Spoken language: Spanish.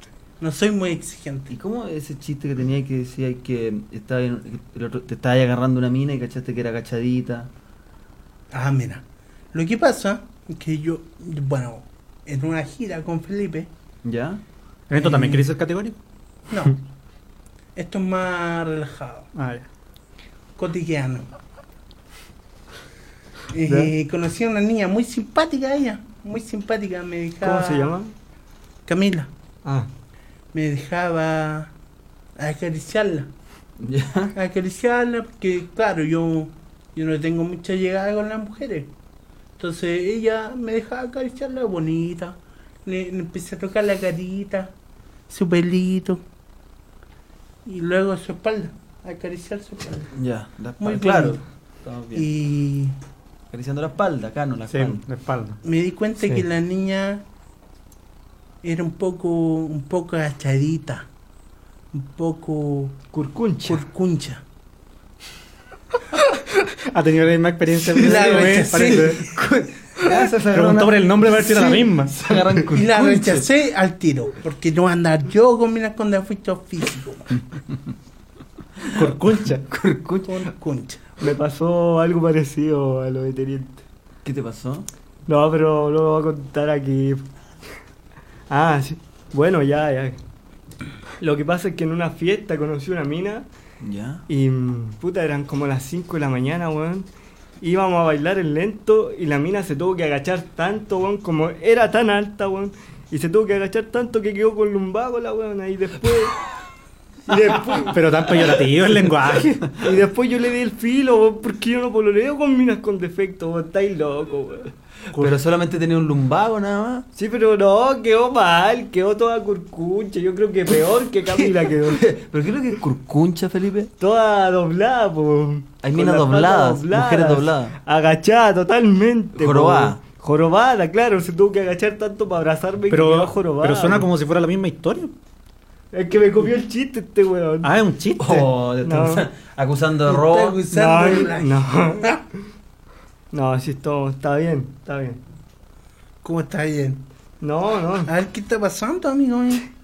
No soy muy exigente. ¿Y cómo ese chiste que tenía que decía que estaba en- el otro- te estabas agarrando una mina y cachaste que era agachadita? Ah, mira. Lo que pasa es que yo, bueno, en una gira con Felipe, ¿Ya? ¿En esto también Eh, queréis ser categórico? no. Esto es más relajado. Ah, Cotidiano. Eh, conocí a una niña muy simpática ella, muy simpática, me dejaba... ¿Cómo se llama? Camila. Ah. Me dejaba acariciarla. Acariciarla porque, claro, yo, yo no tengo mucha llegada con las mujeres. Entonces ella me dejaba acariciarla bonita. Le, le empecé a tocar la carita, su pelito. Y luego su espalda, acariciar su espalda. Ya, la Muy espalda. Claro. bonito. Estamos bien. Y Acariciando la espalda, acá no la espalda. la espalda. me di cuenta Sí. que la niña era un poco un poco achadita un poco curcuncha curcuncha Ha tenido la misma experiencia. La Sí, rechacé. parece. Ah, Preguntó agarran- por el nombre para ver si era la Sí. misma. y la rechacé al tiro porque no andar yo con minas con defectos físicos Curcuncha. Curcuncha. Me pasó algo parecido a lo de Teniente. ¿Qué te pasó? No, pero no lo voy a contar aquí. Ah, sí. Bueno, ya, ya. Lo que pasa es que en una fiesta conocí una mina ¿Ya? y mm, puta, eran como las 5 de la mañana, weón. Íbamos a bailar el lento y la mina se tuvo que agachar tanto, weón, como era tan alta, weón. Y se tuvo que agachar tanto que quedó con lumbago la weón ahí después. Y después, Pero tan peyorativo el lenguaje. y después yo le di el filo, weón, porque yo no pololeo con minas con defecto, weón. Estáis loco, weón. Pero solamente tenía un lumbago nada más. Sí, pero no, quedó mal, quedó toda curcuncha. Yo creo que peor que Camila quedó. ¿Pero qué es lo que es curcuncha, Felipe? Toda doblada, po. Hay Con minas las patas dobladas, mujeres dobladas. Agachada totalmente. po. Jorobada. Jorobada, claro, se tuvo que agachar tanto para abrazarme que quedó Pero, jorobada. pero suena como si fuera la misma historia. Es que me copió el chiste este weón. Ah, es un chiste. Oh, te están No. acusando de robo. No, no. No, sí, todo, está bien, está bien. ¿Cómo está bien? No, no. a ver qué está pasando amigo mío?